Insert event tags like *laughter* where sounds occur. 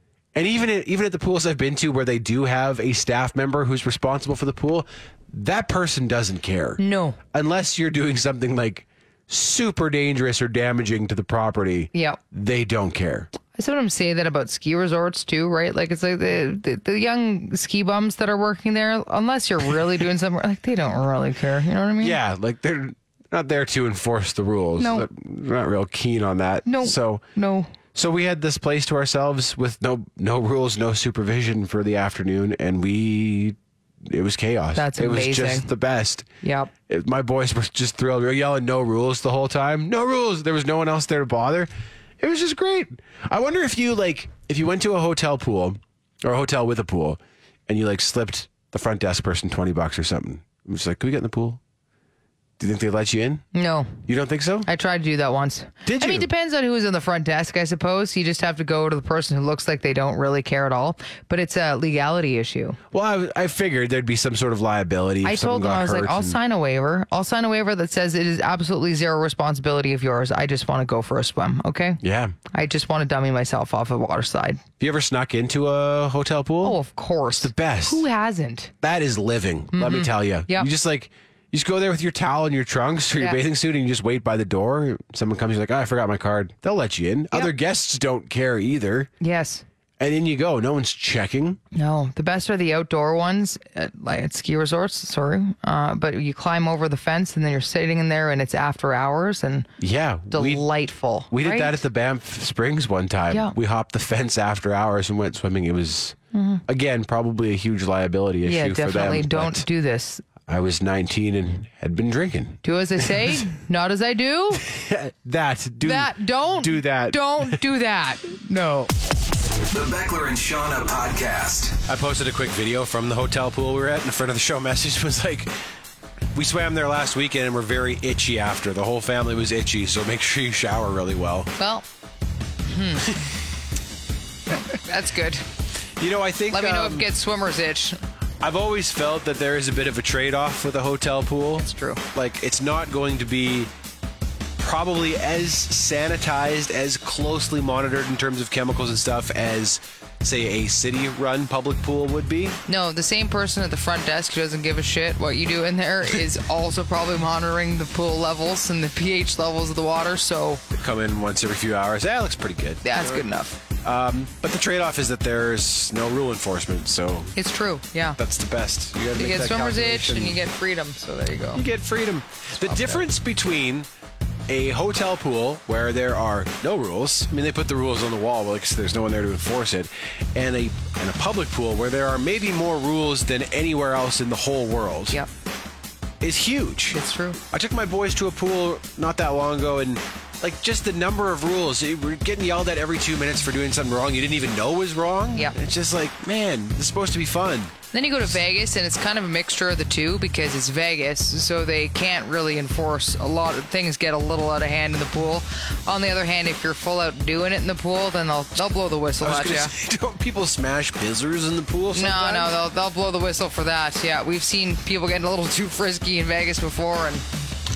And even at, even at the pools I've been to where they do have a staff member who's responsible for the pool, that person doesn't care. No. Unless you're doing something like super dangerous or damaging to the property. Yeah. They don't care. I sometimes say that about ski resorts too, right? Like it's like the, the the young ski bums that are working there, unless *laughs* you're really doing something, like they don't really care. You know what I mean? Yeah, like they're not there to enforce the rules. No. They're not real keen on that. No. So no. So we had this place to ourselves with no no rules, no supervision for the afternoon, and we it was chaos. That's it was amazing. just the best. Yep. It- my boys were just thrilled. We were yelling no rules the whole time. No rules. There was no one else there to bother. It was just great. I wonder if you like if you went to a hotel pool or a hotel with a pool and you like slipped the front desk person twenty bucks or something. I'm just like, can we get in the pool? Do you think they let you in? No. You don't think so? I tried to do that once. Did I mean, you? it depends on who's in the front desk, I suppose. You just have to go to the person who looks like they don't really care at all. But it's a legality issue. Well, I, I figured thered be some sort of liability. If I someone told them, got I was like, hurt I'll and- sign a waiver. I'll sign a waiver that says it is absolutely zero responsibility of yours. I just want to go for a swim, okay? Yeah. Have I just want to dummy myself off a water slide. you ever snuck into a hotel Oh, pool? of course. The best. Who hasn't? that is living. Let me tell you. Yep. You just like you just go there with your towel and your trunks or your Yeah. bathing suit, and you just wait by the door. Someone comes, you're like, oh, I forgot my card. They'll let you in. Other guests don't care either, Yes. and in you go. No one's checking. No, the best are the outdoor ones, at, like at ski resorts. Sorry, uh, but you climb over the fence and then you're sitting in there, and it's after hours and Yeah. we- delightful. We did right? that at the Banff Springs one time. Yeah. We hopped the fence after hours and went swimming. It was, again, probably a huge liability issue Mm-hmm. yeah, for them. definitely. Don't but do this. I was 19 and had been drinking. Do as *laughs* I say, not as I do. That do That don't do that. Don't do that. No. The Beckler and Shauna podcast. I posted a quick video from the hotel pool we were at, and a friend of the show *laughs* message was like, "We swam there last weekend and we're very itchy after. The whole family was itchy, so make sure you shower really well." Well, hmm. *laughs* that's good. You know, I think Let me know if um, it gets swimmer's itch. I've always felt that there is a bit of a trade-off with a hotel pool. It's true. Like it's not going to be probably as sanitized, as closely monitored in terms of chemicals and stuff as say a city-run public pool would be. No, the same person at the front desk who doesn't give a shit what you do *laughs* in there is also probably monitoring the pool levels and the pH levels of the water. So come in once every few hours. That looks pretty good. that's good enough. But the trade-off is that there's no rule enforcement, so It's true. Yeah. that's the best. You, gotta You make get that swimmer's itch calculation. and you get freedom. So there you go. You get freedom. The difference between a hotel pool where there are no rules. I mean, they put the rules on the wall, like so there's no one there to enforce it, and a and a public pool where there are maybe more rules than anywhere else in the whole world. Yep. Is huge. It's true. I took my boys to a pool not that long ago, and like just the number of rules, you we're getting yelled at every two minutes for doing something wrong you didn't even know was wrong. Yep. It's just like, man, this is supposed to be fun. Then you go to Vegas, and it's kind of a mixture of the two because it's Vegas, so they can't really enforce a lot of things. Get a little out of hand in the pool. On the other hand, if you're full out doing it in the pool, then they'll they'll blow the whistle I was at you. gonna say, *laughs* don't people smash bizzers in the pool? No, Sometimes? no, they'll they'll blow the whistle for that. Yeah, we've seen people getting a little *laughs* too frisky in Vegas before, and